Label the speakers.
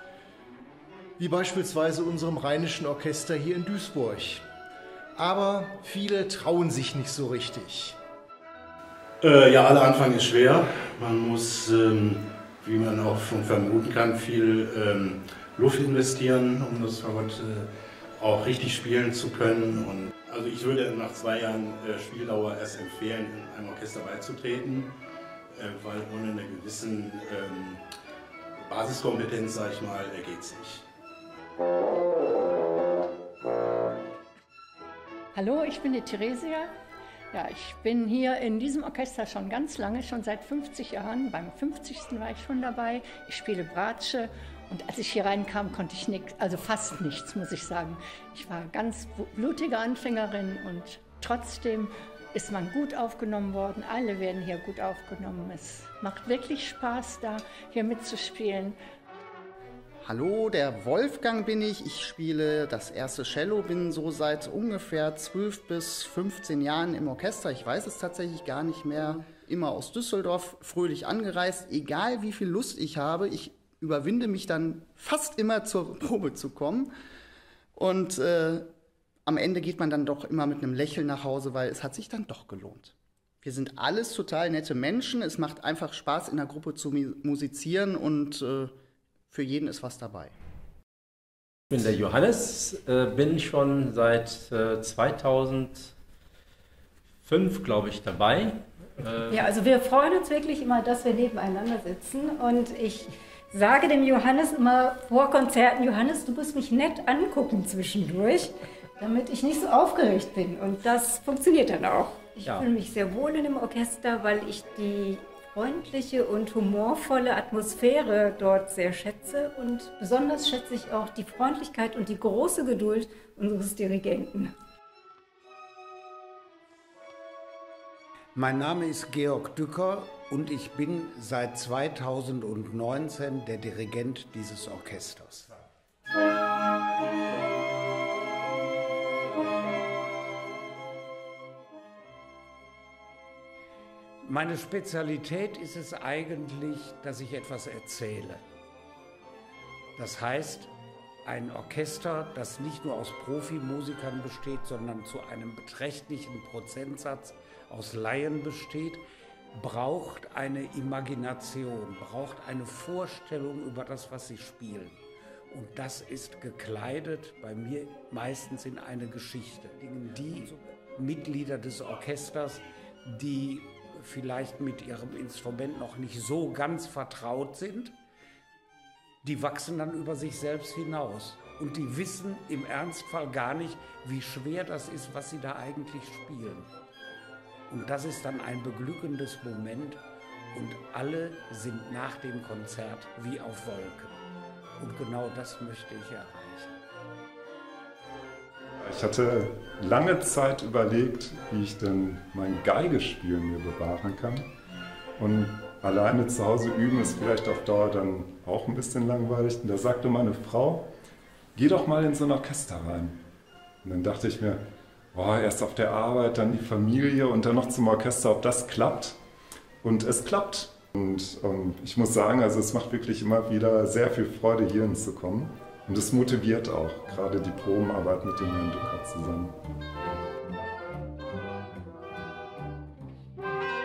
Speaker 1: Wie beispielsweise unserem rheinischen Orchester hier in Duisburg. Aber viele trauen sich nicht so richtig.
Speaker 2: Äh, ja, aller Anfang ist schwer. Man muss, ähm, wie man auch schon vermuten kann, viel ähm, Luft investieren, um das Fagott äh, auch richtig spielen zu können. Und also ich würde nach zwei Jahren äh, Spieldauer erst empfehlen, in einem Orchester beizutreten, äh, weil ohne eine gewissen ähm, Basiskompetenz, sage ich mal, geht es nicht.
Speaker 3: Hallo, ich bin die Theresia. Ja, ich bin hier in diesem Orchester schon ganz lange, schon seit 50 Jahren. Beim 50. war ich schon dabei. Ich spiele Bratsche und als ich hier reinkam, konnte ich nichts, also fast nichts, muss ich sagen. Ich war ganz blutige Anfängerin und trotzdem ist man gut aufgenommen worden. Alle werden hier gut aufgenommen. Es macht wirklich Spaß, da hier mitzuspielen.
Speaker 4: Hallo, der Wolfgang bin ich. Ich spiele das erste Cello, bin so seit ungefähr 12 bis 15 Jahren im Orchester. Ich weiß es tatsächlich gar nicht mehr. Immer aus Düsseldorf, fröhlich angereist. Egal wie viel Lust ich habe, ich überwinde mich dann fast immer zur Probe zu kommen. Und äh, am Ende geht man dann doch immer mit einem Lächeln nach Hause, weil es hat sich dann doch gelohnt. Wir sind alles total nette Menschen. Es macht einfach Spaß, in der Gruppe zu musizieren und äh, für jeden ist was dabei.
Speaker 5: Ich bin der Johannes, äh, bin schon seit äh, 2005, glaube ich, dabei.
Speaker 6: Äh, ja, also wir freuen uns wirklich immer, dass wir nebeneinander sitzen und ich sage dem Johannes immer vor Konzerten, Johannes, du musst mich nett angucken zwischendurch, damit ich nicht so aufgeregt bin. Und das funktioniert dann auch. Ich ja. fühle mich sehr wohl in dem Orchester, weil ich die freundliche und humorvolle Atmosphäre dort sehr schätze und besonders schätze ich auch die Freundlichkeit und die große Geduld unseres Dirigenten.
Speaker 7: Mein Name ist Georg Dücker und ich bin seit 2019 der Dirigent dieses Orchesters. Meine Spezialität ist es eigentlich, dass ich etwas erzähle. Das heißt, ein Orchester, das nicht nur aus Profimusikern besteht, sondern zu einem beträchtlichen Prozentsatz aus Laien besteht, braucht eine Imagination, braucht eine Vorstellung über das, was sie spielen. Und das ist gekleidet bei mir meistens in eine Geschichte. Die Mitglieder des Orchesters, die vielleicht mit ihrem Instrument noch nicht so ganz vertraut sind, die wachsen dann über sich selbst hinaus. Und die wissen im Ernstfall gar nicht, wie schwer das ist, was sie da eigentlich spielen. Und das ist dann ein beglückendes Moment und alle sind nach dem Konzert wie auf Wolken. Und genau das möchte ich erreichen.
Speaker 8: Ich hatte lange Zeit überlegt, wie ich denn mein Geigespielen mir bewahren kann. Und alleine zu Hause üben ist vielleicht auf Dauer dann auch ein bisschen langweilig. Und da sagte meine Frau, geh doch mal in so ein Orchester rein. Und dann dachte ich mir, oh, erst auf der Arbeit, dann die Familie und dann noch zum Orchester, ob das klappt. Und es klappt. Und ähm, ich muss sagen, also es macht wirklich immer wieder sehr viel Freude, hier hinzukommen. Und es motiviert auch, gerade die Probenarbeit mit dem Herrn Dücker zusammen.